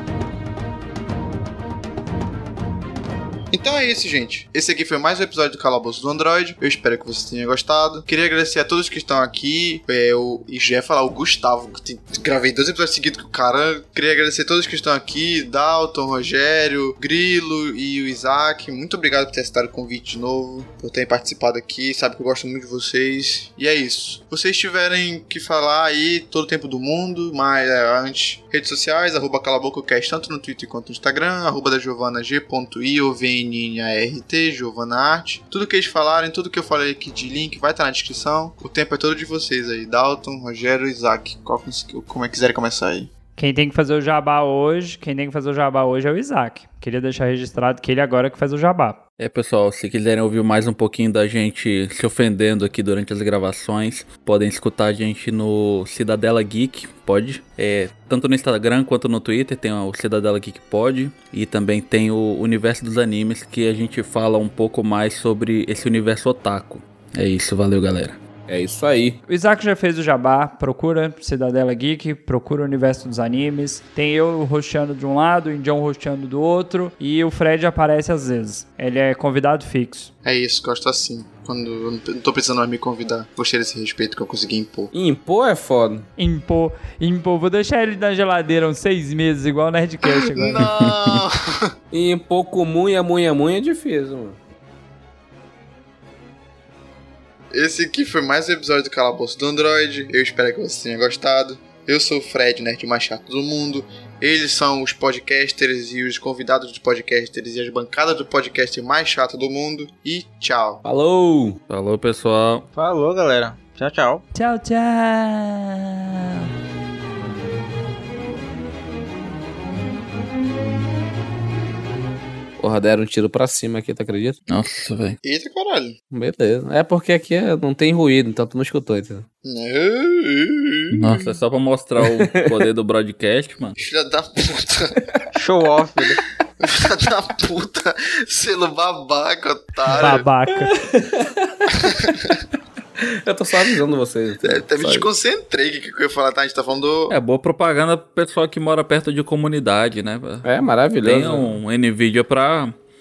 Então é isso, gente. Esse aqui foi mais um episódio do Calabouço do Android. Eu espero que vocês tenham gostado. Queria agradecer a todos que estão aqui. É, o, e já ia falar o Gustavo, que tem- gravei dois episódios seguidos com o cara. Queria agradecer a todos que estão aqui: Dalton, Rogério, Grilo e o Isaac. Muito obrigado por ter aceitado o convite de novo, por terem participado aqui. Sabe que eu gosto muito de vocês. E é isso. Vocês tiverem que falar aí todo o tempo do mundo, mas é, antes, redes sociais, arroba calabococast, tanto no Twitter quanto no Instagram, arroba da Giovana g.iovnart, Giovana Arte. Tudo que eles falarem, tudo que eu falei aqui de link vai estar na descrição. O tempo é todo de vocês aí, Dalton, Rogério e Isaac. Qual, que- como é que quiserem começar aí? Quem tem que fazer o jabá hoje, quem tem que fazer o jabá hoje é o Isaac. Queria deixar registrado que ele agora é que faz o jabá. É, pessoal, se quiserem ouvir mais um pouquinho da gente se ofendendo aqui durante as gravações, podem escutar a gente no Cidadela Geek, pode. É, tanto no Instagram quanto no Twitter tem o Cidadela Geek Pod. E também tem o Universo dos Animes, que a gente fala um pouco mais sobre esse universo otaku. É isso, valeu, galera. É isso aí. O Isaac já fez o jabá, procura Cidadela Geek, procura o universo dos animes. Tem eu rosteando de um lado, o Indião rosteando do outro, e o Fred aparece às vezes. Ele é convidado fixo. É isso, gosto assim. Quando eu não- não tô precisando mais me convidar. Gostei desse respeito que eu consegui impor. E impor é foda. Impô, impô, vou deixar ele na geladeira uns seis meses, igual o Nerdcast agora. Não! E impor com munha, munha, munha é difícil, mano. Esse aqui foi mais um episódio do Calabouço do Android. Eu espero que vocês tenham gostado. Eu sou o Fred, nerd mais chato do mundo. Eles são os podcasters e os convidados dos podcasters e as bancadas do podcast mais chato do mundo. E tchau. Falou! Falou, pessoal. flashback. Falou, galera. Tchau, tchau. Tchau, tchau. Porra, deram um tiro pra cima aqui, tu acredita? Nossa, velho. Eita caralho. Beleza. É porque aqui é- não tem ruído, então tu não escutou, entendeu? Nossa, é só pra mostrar o poder do broadcast, mano. Filha da puta. Show off. Filha da puta. Selo babaca, otário. Babaca. Eu tô só avisando vocês. então. entendeu? Até me Só isso. desconcentrei. O que que eu ia falar? Tá, a gente tá falando do... É boa propaganda pro pessoal que mora perto de comunidade, né? É Tem maravilhoso. um NVIDIA pra